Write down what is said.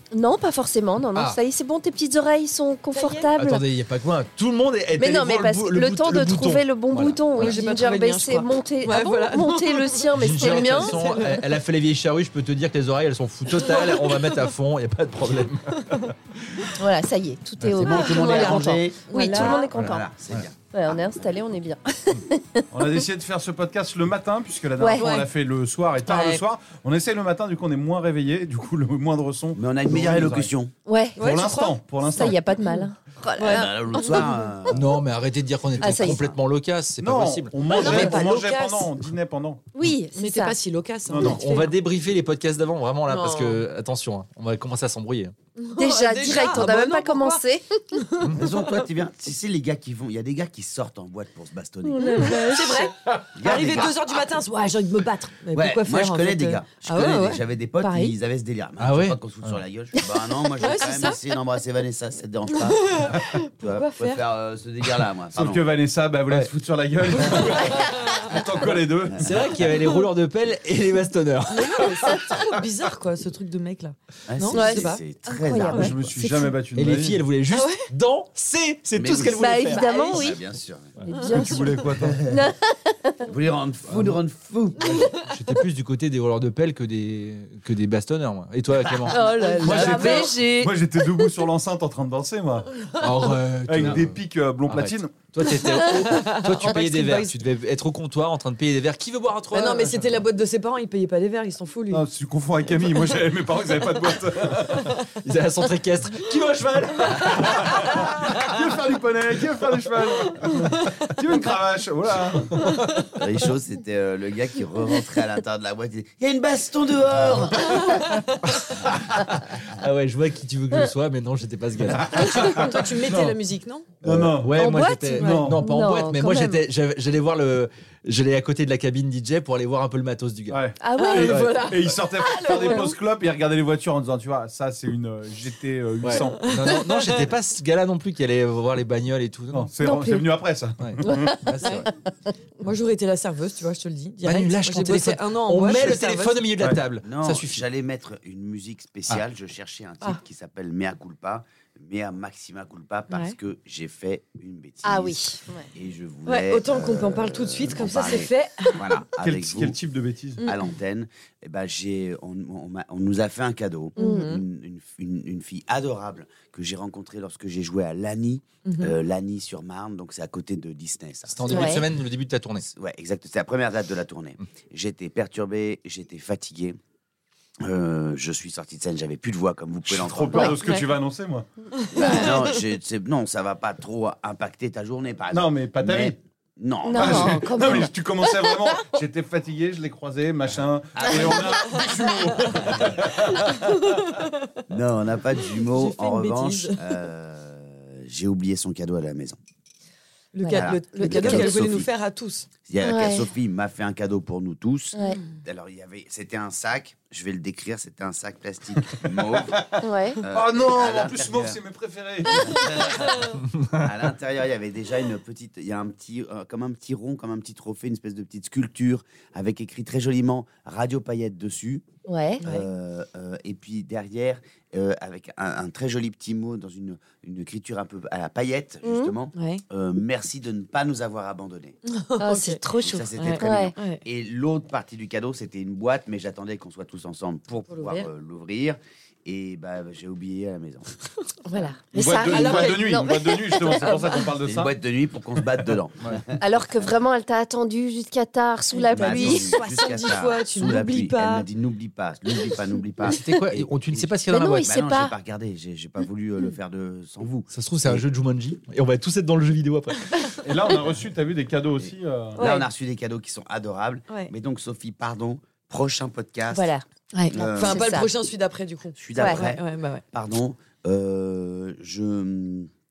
Non, pas forcément. Non, non. Ah. Ça y est, c'est bon. Tes petites oreilles sont confortables. Attendez, il n'y a pas que moi. Tout le monde est. est Mais allé non, mais voir parce bou- que le, bout- temps de bouton. trouver le bon Voilà. bouton. Voilà. Oui, J'ai pas Ginger trouvé le Bay, mien, je c'est crois. monter. Ouais, ah bon, voilà. monter le sien, mais Ginger, c'était de le toute mien. façon, elle, elle a fait les vieilles charrues. Je peux te dire que les oreilles, elles sont fous totales. On va mettre à fond. Il n'y a pas de problème. Voilà, ça y est, tout est C'est au bon, tout le monde est content. rangé. Oui, Voilà. tout le monde est content. Voilà, c'est bien. Ouais, on est installé, on est bien. On a décidé de faire ce podcast le matin, puisque la dernière Ouais. fois on l'a Ouais. fait le soir et tard Ouais. le soir. On essaye le matin, du coup on est moins réveillé, du coup le moindre son. Mais on a une meilleure élocution. Ouais, Pour Ouais, tu l'instant, pour ça, l'instant. il n'y a pas de mal. Oh là Ouais. là. Bah, Ah. là, L'autre soir, euh, Non, mais arrêtez de dire qu'on était Ah, ça y est. complètement loquace. C'est pas Non, possible. on non, mais mangeait, pas on mangeait Lucas. pendant, on dînait pendant. Oui, Mais c'est t'es ça. pas si loquace. hein. Non, non, On va débriefer les podcasts d'avant, vraiment là, Non. parce que attention, hein, on va commencer à s'embrouiller. Déjà, Oh, direct, Ah on n'a bah même non, pourquoi pas commencé. de toute façon, euh, toi, tu viens. Si c'est les gars qui vont, il y a des gars qui sortent en boîte pour se bastonner. C'est vrai. Il y a Arrivé des gars. 2h du matin, c'est- ouais, j'ai envie de me battre. Mais Ouais, pourquoi moi faire, je en connais fait, des euh, gars. Je ah connais ouais, des- ouais. J'avais des potes, Pareil. ils avaient ce délire. Mais Ah je veux ouais. Pas qu'on se foute sur la gueule. Je fais, bah non, moi j'ai Ah Ouais, quand c'est même ça. essayé d'embrasser Vanessa, ça te dérange pas. Tu vois, Pourquoi je préfère euh, ce délire-là, moi. Sauf Pardon. que Vanessa, bah, voulait Ouais. se foutre sur la gueule. on t'en colle les deux. C'est vrai qu'il y avait les rouleurs de pelle et les bastonneurs. Mais non, mais c'est trop bizarre, quoi, ce truc de mec là. Ah, Non, c'est- ouais, c'est c'est- C'est très incroyable. large. Je me suis C'est jamais fou. battu de Et ma les vie. filles, elles voulaient juste danser. C'est Mais tout oui. ce qu'elles Bah voulaient faire. évidemment, Ah, oui. bien sûr. Mais bien Tu sûr. voulais quoi, toi Vous voulez rendre fou, de rendre fou. J'étais plus du côté des rouleurs de pelle que des, que des bastonneurs, moi. Et toi, Clément Oh là Moi, là, j'étais- BG. Moi, j'étais debout sur l'enceinte en train de danser, moi. Arrête. Avec Non. des pics euh, blond Arrête. platine. Toi, t'étais au- Toi, tu En payais Backstreet des verres. Boys. Tu devais être au comptoir en train de payer des verres. Qui veut boire entre Bah non, mais c'était la boîte de ses parents, il payait pas les verres, ils s'en foutent lui. Non, tu confonds avec Camille. Moi, j'avais mes parents, ils avaient pas de boîte. Qui Ils allaient à la centre équestre. Qui va au cheval veut faire du poney Qui veut faire du cheval Qui veut une cravache Voilà. Les choses, c'était euh, le gars qui re-rentrait à l'intérieur de la boîte. Il disait, il y a une baston dehors. Ah ouais, je vois qui tu veux que je sois, mais non, j'étais pas ce gars-là. Toi, tu mettais Non. la musique, non Non, non. Ouais, En moi boîte j'étais Ouais. non, non, pas en Non, boîte, mais quand moi même. j'étais j'avais- j'allais voir le j'allais à côté de la cabine DJ pour aller voir un peu le matos du gars. Ouais. Ah Et, ouais, ouais. Ah, voilà. Et ils sortaient faire des pauses clopes et ils regardaient les voitures en disant Tu vois, ça c'est une euh, GT euh, Ouais. 800. Non, non, non, j'étais pas ce gars-là non plus qui allait voir les bagnoles et tout. Non. Non, c'est Non plus. c'est venu après ça. Ouais. Ah, c'est vrai. Moi, j'aurais été la serveuse, tu vois, je te le dis. direct. Manu, lâche Moi, ton j'ai bossé téléphone. un an en On boîte, met je le suis serveuse. téléphone au milieu de la Ouais. table. Non, Ça suffit. Ah. j'allais mettre une musique spéciale. Je cherchais un titre qui s'appelle Mea Culpa. mea maxima culpa parce Ouais. que j'ai fait une bêtise. Ah oui. Et je Ouais, voulais. autant qu'on euh, en parle tout de suite, en comme ça c'est parler. fait. Voilà, Quel, avec vous quel type de bêtise à l'antenne. Eh ben, j'ai, on, on m'a- on nous a fait un cadeau. Mm-hmm. Une, une- une- une fille adorable que j'ai rencontrée lorsque j'ai joué à Lani, Mm-hmm. euh, Lani sur Marne, donc c'est à côté de Disney. ça. C'était en début Ouais. de semaine, le début de ta tournée. Ouais, exact. C'était la première date de la tournée. J'étais perturbé, j'étais fatigué. Euh, je suis sorti de scène, j'avais plus de voix, comme vous J'ai pouvez trop l'entendre. peur Ouais. de ce que Ouais. tu vas annoncer, moi. Bah, non, j'ai- c'est- non, ça va pas trop impacter ta journée, par exemple. Non, mais pas ta Ah, Mais- vie. Non, Non, pas- quand Non, même. mais tu commençais vraiment. J'étais fatigué, je l'ai croisé, machin. Et on a des jumeaux. non, on n'a pas de jumeaux. J'ai fait En une revanche, bêtise. euh, j'ai oublié son cadeau à la maison. Le, Ouais. ca- le- le cadeau Le cadeau qu'elle de voulait nous Sophie. faire à tous. Il y a- Ouais. Mm. Sophie m'a fait un cadeau pour nous tous. Ouais. Alors il y avait, c'était un sac. Je vais le décrire. C'était un sac plastique mauve. Ouais. euh, Oh non, à en plus, Mauve, l'intérieur. c'est mes préférés. à l'intérieur, il y avait déjà une petite, il y a un petit, euh, comme un petit rond, comme un petit trophée, une espèce de petite sculpture avec écrit très joliment Radio Paillette dessus. Ouais. Euh, euh, et puis derrière, euh, avec un, un très joli petit mot dans une, une écriture un peu à la paillette Mhm. justement. Ouais. Euh, merci de ne pas nous avoir abandonnés. Ah, c'est trop chaud. Ça c'était Ouais. très mignon. Ouais. Ouais. Et l'autre partie du cadeau, c'était une boîte, mais j'attendais qu'on soit tous ensemble pour, Pour pouvoir l'ouvrir. euh, l'ouvrir. Et bah, j'ai oublié à la maison. Voilà. Mais Une boîte ça- de- une alors, boîte que- de nuit, non, une boîte de nuit, justement. C'est pour ça qu'on parle de C'est ça. une boîte de nuit pour qu'on se batte dedans. alors que vraiment, elle t'a attendu jusqu'à tard, sous la Elle m'a pluie. attendu Ah bah soixante-dix jusqu'à ça, fois, tu sous la n'oublies pluie. pas. Elle m'a dit n'oublie pas, n'oublie pas, n'oublie pas. C'était quoi Et- Et on- Tu ne sais et- pas ce qu'il y Mais a dans la non, boîte. il Bah sait non, pas. j'ai pas regardé, j'ai j'ai pas voulu euh, le faire de, sans vous. Ça se trouve, c'est un jeu de Jumanji. Et on va tous être dans le jeu vidéo après. Et là, on a reçu, t'as vu, des cadeaux aussi. euh, Là, on a reçu des cadeaux qui sont adorables. Ouais. Mais donc, Sophie, pardon, prochain podcast. Voilà. Euh, Enfin, c'est pas le ça. prochain, celui d'après, du coup. Celui d'après. Ouais, ouais, bah ouais. Pardon, euh, je.